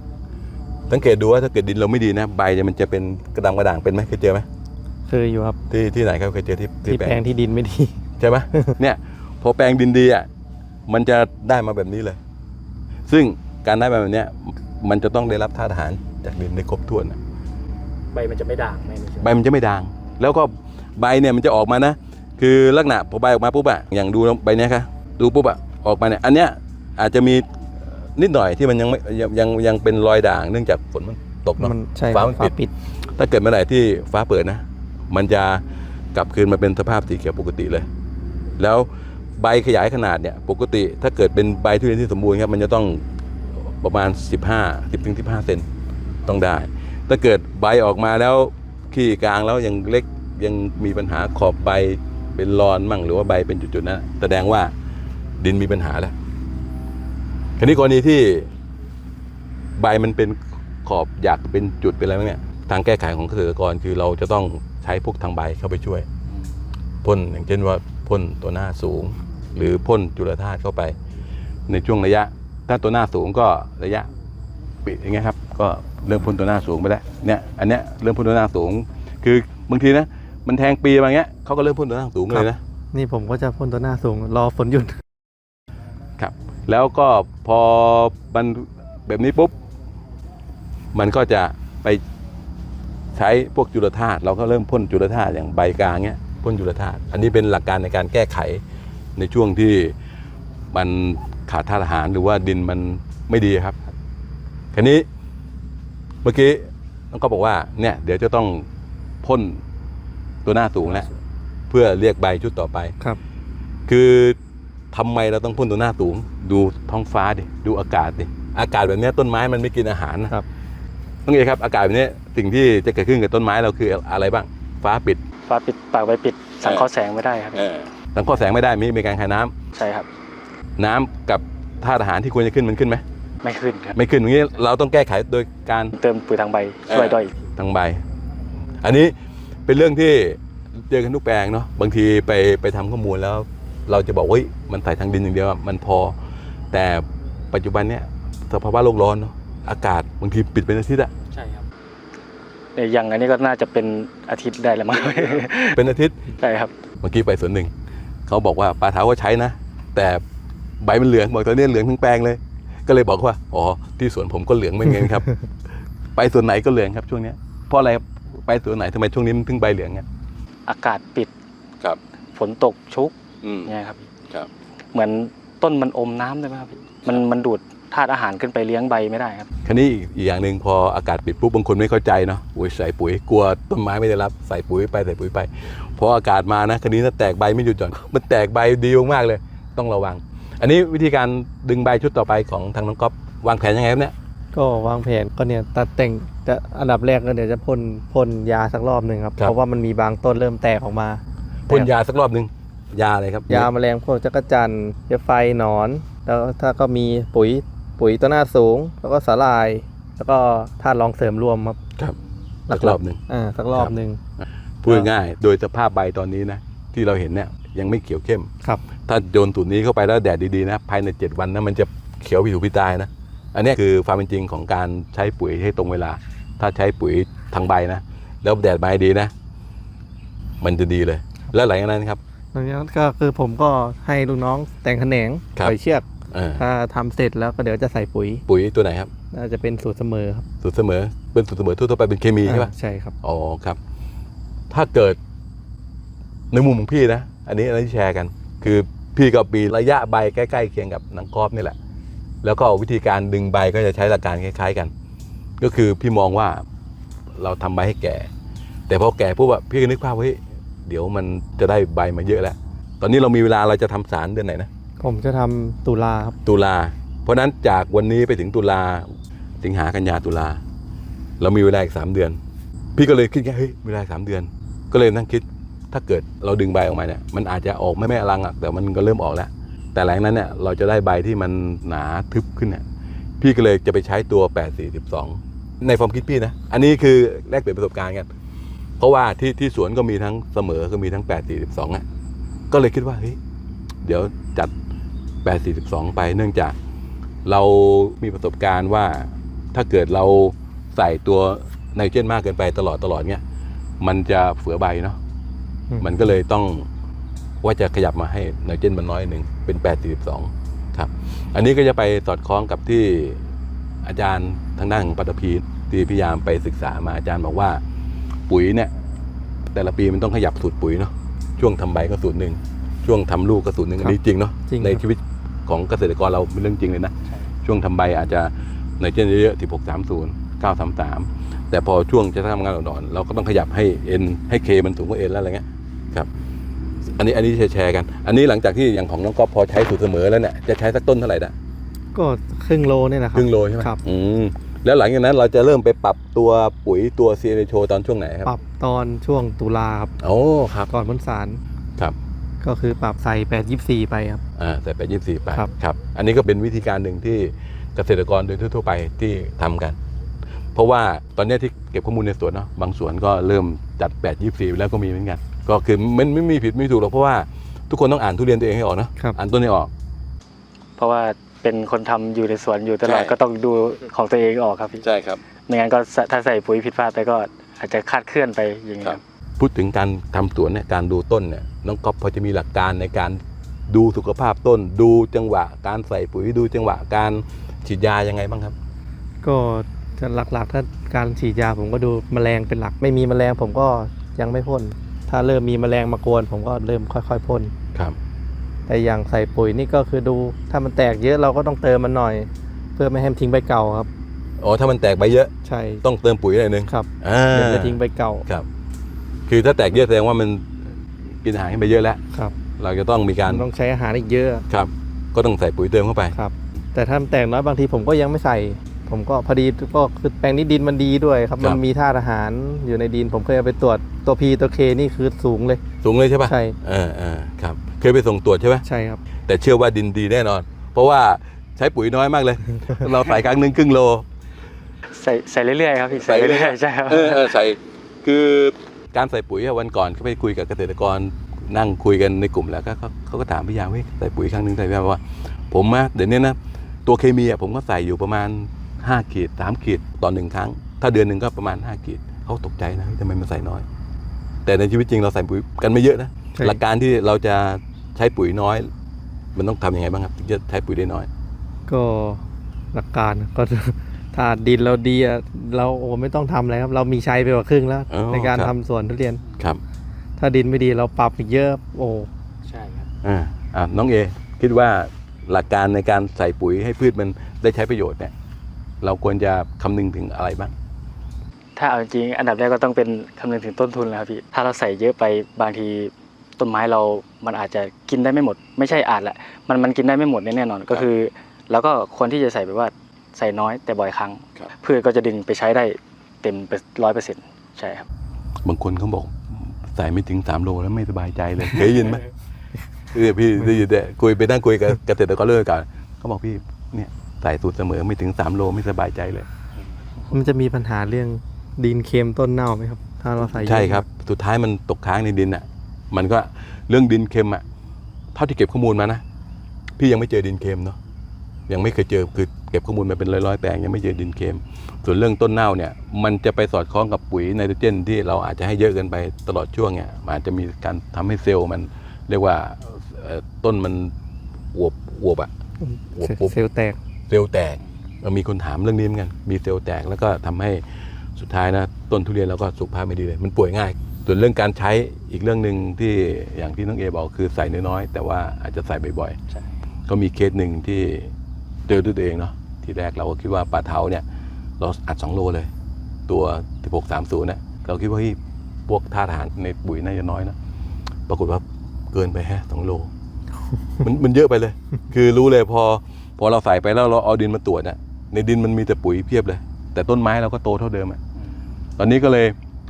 สังเกตดูว่าถ้าเกิดดินเราไม่ดีนะ ใบเนี่ยมันจะเป็นกระดำกระด่างเป็นไหมเคยเจอไหมเคยอยู่ครับที่ที่ไหนครับเคยเจอที่ที่แปลงที่ดินไม่ดีใช่ไหมเนี่ย พอแปลงดินดีอะมันจะได้มาแบบนี้เลย ซึ่งการได้มาแบบเนี้ยมันจะต้องได้รับธาตุอาหารจากดินได้ครบถ้วนอะใบมันจะไม่ด่างไม่ไม่ใช่ใบมันจะไม่ด่าง แล้วก็ใบเนี่ยมันจะออกมานะ คือลักษณะพอใบออกมาปุ๊บอะอย่างดูใบเนี้ยค่ะดูปุ๊บอะออกมาเนี่ยอันเนี้ย อาจจะมีนิดหน่อยที่มันยังไม่ยังยังยังเป็นรอยด่างเนื่องจากฝนมันตกเนาะมันใช่ฟ้ามันปิด ปิด ถ้าเกิดเมื่อไหร่ที่ฟ้าเปิดนะ มันจะกลับคืนมาเป็นสภาพสีเขียวปกติเลย แล้วใบขยายขนาดเนี่ยปกติถ้าเกิดเป็นใบทุเรียนที่สมบูรณ์ครับมันจะต้องประมาณ 15 10ถึง15เซนต้องได้ ถ้าเกิดใบออกมาแล้วขี้กลางแล้วยังเล็กยังมีปัญหาขอบใบเป็นรอนมั่งหรือว่าใบเป็นจุดๆนะแสดงว่าดินมีปัญหาแล้ว คราวนี้กรณีที่ใบมันเป็นขอบอยากเป็นจุดเป็นอะไรบ้างเนี่ยทางแก้ไขของเกษตรกรคือเราจะต้องใช้พวกทางใบเข้าไปช่วยพ่นอย่างเช่นว่าพ่นตัวหน้าสูง หรือพ่นจุลธาตุเข้าไป ในช่วงระยะ ถ้าตัวหน้าสูงก็ระยะปิดอย่างเงี้ยครับ ก็เริ่มพ่นตัวหน้าสูงไปแล้วเนี่ยอันเนี้ยเริ่มพ่นตัวหน้าสูง คือบางทีนะมันแทงปีมาเงี้ยเขาก็เริ่มพ่นตัวหน้าสูงเลยนะนี่ผมก็จะพ่นตัวหน้าสูง รอฝนหยุด แล้วก็พอมันแบบนี้ปุ๊บ มันก็จะไปใช้พวกจุลธาตุเราก็เริ่มพ่นจุลธาตุอย่างใบกลางเนี้ยพ่นจุลธาตุอันนี้เป็นหลักการในการแก้ไขในช่วงที่มันขาดธาตุอาหารหรือว่าดินมันไม่ดีครับคันนี้เมื่อกี้น้องก็บอกว่าเนี่ยเดี๋ยวจะต้องพ่นตัวหน้าสูงแล้วเพื่อเรียกใบชุดต่อไปครับ คือ ทำไมเราต้องพ่นตัวหน้าสูง ดูท้องฟ้าดิดูอากาศดิอากาศแบบเนี้ยต้นไม้มันไม่กินอาหารนะครับต้องไงครับอากาศแบบเนี้ยสิ่งที่จะเกิดขึ้นกับต้นไม้เราคืออะไรบ้าง ฟ้าปิด ฟ้าปิดปากใบปิด สังเคราะห์แสงไม่ได้ครับสังเคราะห์แสงไม่ได้มีมีการคายน้ำใช่ครับ น้ำกับธาตุอาหารที่ควรจะขึ้นมันขึ้นไหมไม่ขึ้นครับไม่ขึ้นอย่างนี้เราต้องแก้ไขโดยการเติมปุ๋ยทางใบช่วยเออด้อยอีกทางใบ อันนี้เป็นเรื่องที่เจอกันทุกแปลงเนาะบางทีไปไปทำข้อมูลแล้ว เราจะบอกว่าเฮ้ยมันใส่ทางดินอย่างเดียวอะมันพอ แต่ปัจจุบันเนี้ยสภาวะโลกร้อนเนาะอากาศบางทีปิดเป็นอาทิตย์อะใช่ครับแต่อย่างอันนี้ก็น่าจะเป็นอาทิตย์ได้แล้วมั้งเป็นอาทิตย์ใช่ครับเมื่อกี้ไปสวนหนึ่งเขาบอกว่าปลาเท้าก็ใช้นะ แต่ใบมันเหลืองบอกตอนนี้เหลืองทั้งแปลงเลย ก็เลยบอกว่าอ๋อที่สวนผมก็เหลืองเหมือนกันครับ ไปสวนไหนก็เหลืองครับช่วงเนี้ยเพราะอะไรครับไปสวนไหนทำไมช่วงนี้มันถึงใบเหลืองเนี่ยอากาศปิดครับฝนตกชุก อืมเนี่ยครับครับ เหมือนต้นมันอมน้ำได้ไหมครับพี่มันมันดูดธาตุอาหารขึ้นไปเลี้ยงใบไม่ได้ครับ คันนี้อีกอีกอย่างหนึ่งพออากาศปิดปุ๊บบางคนไม่เข้าใจเนาะโอ้ยใส่ปุ๋ยกลัวต้นไม้ไม่ได้รับใส่ปุ๋ยไปใส่ปุ๋ยไปพออากาศมานะคันนี้ถ้าแตกใบไม่หยุดหย่อนมันแตกใบดีมากๆเลย ต้องระวัง อันนี้วิธีการดึงใบชุดต่อไปของทางน้องก๊อฟวางแผนยังไงครับเนี่ยก็วางแผนก็เนี่ยตัดแต่งแต่อันดับแรกก็เดี๋ยวจะพ่นพ่นยาสักรอบหนึ่งครับครับเพราะว่ามันมีบางต้นเริ่มแตกออกมาพ่นยาสักรอบหนึ่ง ยาอะไรครับยาแมลงพวกจักรจันทร์เชื้อไฟหนอน แล้วถ้าก็มีปุ๋ยปุ๋ยตัวหน้าสูง แล้วก็สาลาย แล้วก็ธาตุรองเสริมรวมครับครับสักรอบหนึ่งอ่าสักรอบหนึ่งพูดง่ายๆโดยสภาพใบตอนนี้นะ ที่เราเห็นเนี่ยยังไม่เขียวเข้มครับ ถ้าโยนสูตรนี้เข้าไปแล้วแดดดีๆนะภายใน 7 วันนะมันจะเขียวผิวพิตายนะ อันเนี้ยคือความเป็นจริงของการใช้ปุ๋ยให้ตรงเวลา ถ้าใช้ปุ๋ยทางใบนะ แล้วแดดใบดีนะ มันจะดีเลย แล้วหลังจากนั้นครับ หลังจากนั้นก็คือผมก็ให้ลูกน้องแต่งแขนงครับ ปล่อยเชือกเออถ้าทำเสร็จแล้วก็เดี๋ยวจะใส่ปุ๋ยปุ๋ยตัวไหนครับน่าจะเป็นสูตรเสมอครับสูตรเสมอเป็นสูตรเสมอทั่วๆไปเป็นเคมีใช่ปะอ่าใช่ครับ อ๋อครับ ถ้าเกิดในมุมของพี่นะ อันนี้อันนี้แชร์กัน คือพี่ก็ปีระยะใบใกล้ๆเคียงกับหนังกรอบนี่แหละ แล้วก็วิธีการดึงใบก็จะใช้หลักการคล้าย ๆกัน ก็คือพี่มองว่าเราทำใบให้แก่ แต่พอแก่ปุ๊บอะพี่ก็นึกภาพว่าเฮ้ย เดี๋ยวมันจะได้ใบมาเยอะแล้ว ตอนนี้เรามีเวลาเราจะทำสารเดือนไหนนะ ผมจะทำตุลาครับ ตุลา เพราะฉะนั้นจากวันนี้ไปถึงตุลา สิงหากันยาตุลา เรามีเวลาอีกสามเดือน พี่ก็เลยคิดแค่เฮ้ยเวลาอีกสามเดือน ก็เลยนั่งคิด ถ้าเกิดเราดึงใบออกมาเนี่ย มันอาจจะออกไม่แม่อลังอะแต่มันก็เริ่มออกแล้ว แต่หลังจากนั้นเนี่ยเราจะได้ใบที่มันหนาทึบขึ้นเนี่ย พี่ก็เลยจะไปใช้ตัว 8 4 12ในความคิดพี่นะ อันนี้คือแลกเปลี่ยนประสบการณ์กัน เพราะว่าที่ที่สวนก็มีทั้งเสมอก็มีทั้ง 8 4 12อะก็เลยคิดว่าเฮ้ยเดี๋ยวจัด 8 4 12ไป เนื่องจากเรามีประสบการณ์ว่าถ้าเกิดเราใส่ตัวไนโตรเจนมากเกินไปตลอดตลอดเนี้ยมันจะเฟือใบเนาะอืมมันก็เลยต้องว่าจะขยับมาให้ไนโตรเจนมันน้อยหนึ่งเป็น 842 ครับ อันนี้ก็จะไปสอดคล้องกับที่อาจารย์ทางด้านของปัตตภีที่พยายามไปศึกษามาอาจารย์บอกว่า ปุ๋ยเนี่ยแต่ละปีมันต้องขยับสูตรปุ๋ยเนาะช่วงทำใบก็สูตรหนึ่งช่วงทำลูกก็สูตรหนึ่งอันนี้จริงเนาะจริงในครับชีวิตของเกษตรกรเราเป็นเรื่องจริงเลยนะช่วงทำใบอาจจะไนโตรเจนเยอะๆที่630 933แต่พอช่วงจะทำงานอ่อนๆเราก็ต้องขยับให้ N ให้ K มันสูงกว่า N แล้วอะไรเงี้ยครับ อันนี้อันนี้แชร์ๆกัน อันนี้หลังจากที่อย่างของน้องก๊อฟพอใช้สูตรเสมอแล้วเนี่ยจะใช้สักต้นเท่าไหร่นะก็ครึ่งโลเนี่ยนะคครับรึ่งโลใช่ไหมครับอืม แล้วหลังจากนั้นเราจะเริ่มไปปรับตัวปุ๋ยตัวซีเนโชตอนช่วงไหนครับ ปรับตอนช่วงตุลาครับโอ้ครับก่อนพ้นสารครับ ก็คือปรับใส่แปดยี่สี่ไปครับอ่าใส่ไปยี่สี่ไปครับครับ อันนี้ก็เป็นวิธีการหนึ่งที่เกษตรกรโดยทั่วๆไปที่ทำกัน เพราะว่าตอนเนี้ยที่เก็บข้อมูลในสวนเนาะบางสวนก็เริ่มจัด8 24ไปแล้วก็มีเหมือนกัน ก็คือมันไม่มีผิดไม่มีถูกหรอกเพราะว่าทุกคนต้องอ่านทุเรียนตัวเองให้ออกเนาะครับอ่านต้นให้ออก เพราะว่า เป็นคนทำอยู่ในสวนอยู่ตลอดใช่ก็ต้องดูของตัวเองออกครับพี่ใช่ครับไม่งั้นก็ถ้าใส่ปุ๋ยผิดพลาดไปก็อาจจะคลาดเคลื่อนไปอย่างนี้ยครับพูดถึงการทำสวนเนี่ยการดูต้นเนี่ยน้องก๊อฟพอจะมีหลักการในการดูสุขภาพต้น ดูจังหวะ การใส่ปุ๋ยดูจังหวะการฉีดยายังไงบ้างครับ ก็จะหลักๆ ถ้าการฉีดยาผมก็ดูแมลงเป็นหลัก ไม่มีแมลงผมก็ยังไม่พ่นถ้าเริ่มมีแมลงมากวนผมก็เริ่มค่อย ๆพ่นครับ แต่อย่างใส่ปุ๋ยนี่ก็คือดู ถ้ามันแตกเยอะเราก็ต้องเติมมันหน่อย เพื่อไม่ให้มันทิ้งใบเก่าครับอ๋อถ้ามันแตกใบเยอะ ใช่ต้องเติมปุ๋ยหน่อยนึงครับอ่าเดี๋ยวจะทิ้งใบเก่าครับ คือถ้าแตกเยอะแสดงว่ามันกินอาหารไปเยอะแล้วครับ เราจะต้องมีการมันต้องใช้อาหารอีกเยอะครับ ก็ต้องใส่ปุ๋ยเติมเข้าไปครับ แต่ถ้ามันแตกน้อยบางทีผมก็ยังไม่ใส่ ผมก็พอดีก็คือแปลงนี้ดินมันดีด้วยครับครัมับนมีธาตุอาหารอยู่ในดิน ผมเคยเอาไปตรวจตัว P ตัว K นี่คือสูงเลย สูงเลยใช่ปะใช่เออเออครับ เคยไปส่งตรวจใช่ไหมใช่ครับ แต่เชื่อว่าดินดีแน่นอน เพราะว่าใช้ปุ๋ยน้อยมากเลย เราใส่ครั้งหนึ่งครึ่งโล ใส่ใส่เรื่อยๆครับพี่ใส่เรื่อยๆใช่ครับเออเออใส่คือการใส่ปุ๋ยอะวันก่อนเขาไปคุยกับเกษตรกรนั่งคุยกันในกลุ่มแล้วก็เขาเขาก็ถามพี่ยามว่าใส่ปุ๋ยครั้งหนึ่งใส่พี่ยามว่า ผมอะเดี๋ยวนี้นะตัวเคมีอะผมก็ใส่อยู่ประมาณ 5 ขีด3ขีดต่อหนึ่งครั้ง ถ้าเดือนหนึ่งก็ประมาณ 5 ขีดเขาตกใจนะเฮ้ยทำไมมันใส่น้อย แต่ในชีวิตจริงเราใส่ปุ๋ยกันไม่เยอะนะใช่หลักการที่เราจะ ใช้ปุ๋ยน้อย มันต้องทำยังไงบ้างครับถึงจะใช้ปุ๋ยได้น้อย ก็หลักการก็ถ้าดินเราดีอะเราโอ้ไม่ต้องทำอะไรครับ เรามีใช้ไปกว่าครึ่งแล้ว อ๋อในการครับ ทำสวนทุเรียน ครับถ้าดินไม่ดีเราปรับอีกเยอะโอ้ใช่ครับ อ่าอ่าน้องเอคิดว่าหลักการในการใส่ปุ๋ยให้พืชมันได้ใช้ประโยชน์เนี่ย เราควรจะคำนึงถึงอะไรบ้าง ถ้าเอาจริงๆอันดับแรกก็ต้องเป็นคำนึงถึงต้นทุนแล้วครับพี่ ถ้าเราใส่เยอะไปบางที ต้นไม้เรา มันอาจจะกินได้ไม่หมด ไม่ใช่อาจแหละมันมันกินได้ไม่หมดแน่นอน ก็คือแล้วก็ควรที่จะใส่แบบว่าใส่น้อยแต่บ่อยครั้งครับพืชก็จะดึงไปใช้ได้เต็มร้อยเปอร์เซ็นต์ใช่ครับ บางคนเขาบอกใส่ไม่ถึงสามโลแล้วไม่สบายใจเลยเคยได้ยินไหมเออพี่ได้ยินเนี่ยคุยไปนั่งคุยกับเกษตรกรเลิกกันเขาบอกพี่เนี่ยใส่สูตรเสมอไม่ถึงสามโลไม่สบายใจเลย มันจะมีปัญหาเรื่องดินเค็มต้นเน่าไหมครับ ถ้าเราใส่เยอะใช่ครับ สุดท้ายมันตกค้างในดินอะ มันก็เรื่องดินเค็มอะเท่าที่เก็บข้อมูลมานะพี่ยังไม่เจอดินเค็มเนาะยังไม่เคยเจอคือเก็บข้อมูลมาเป็นร้อยๆแปลงยังไม่เจอดินเค็มส่วนเรื่องต้นเน่าเนี่ย มันจะไปสอดคล้องกับปุ๋ยไนโตรเจนที่เราอาจจะให้เยอะเกินไปตลอดช่วงเนี่ยมันอาจจะมีการทำให้เซลล์มัน เรียกว่าเอ่อต้นมันอวบอวบอะอวบปุ๊บเซลล์แตกเซลล์แตกเออมีคนถามเรื่องนี้เหมือนกันมีเซลล์แตกแล้วก็ทำให้สุดท้ายนะต้นทุเรียนเราก็สุขภาพไม่ดีเลย มันป่วยง่าย ส่วนเรื่องการใช้อีกเรื่องหนึ่งที่อย่างที่น้องเอบอกคือใส่น้อยๆ แต่ว่าอาจจะใส่บ่อยใช่ ๆ ก็มีเคสหนึ่งที่เจอด้วยตัวเองเนาะทีแรกเราก็คิดว่าปลาเทาเนี่ย เราอัด 2 โลเลย ตัว 1630เนี่ยเราคิดว่าเฮ้ยพวกธาตุอาหารในปุ๋ยน่าจะน้อยนะปรากฏว่าเกินไปแฮะสองโล มันมันเยอะไปเลย คือรู้เลยพอพอเราใส่ไปแล้วเราเอาดินมาตรวจน่ะในดินมันมีแต่ปุ๋ยเพียบเลย แต่ต้นไม้เราก็โตเท่าเดิมอะตอนนี้ก็เลย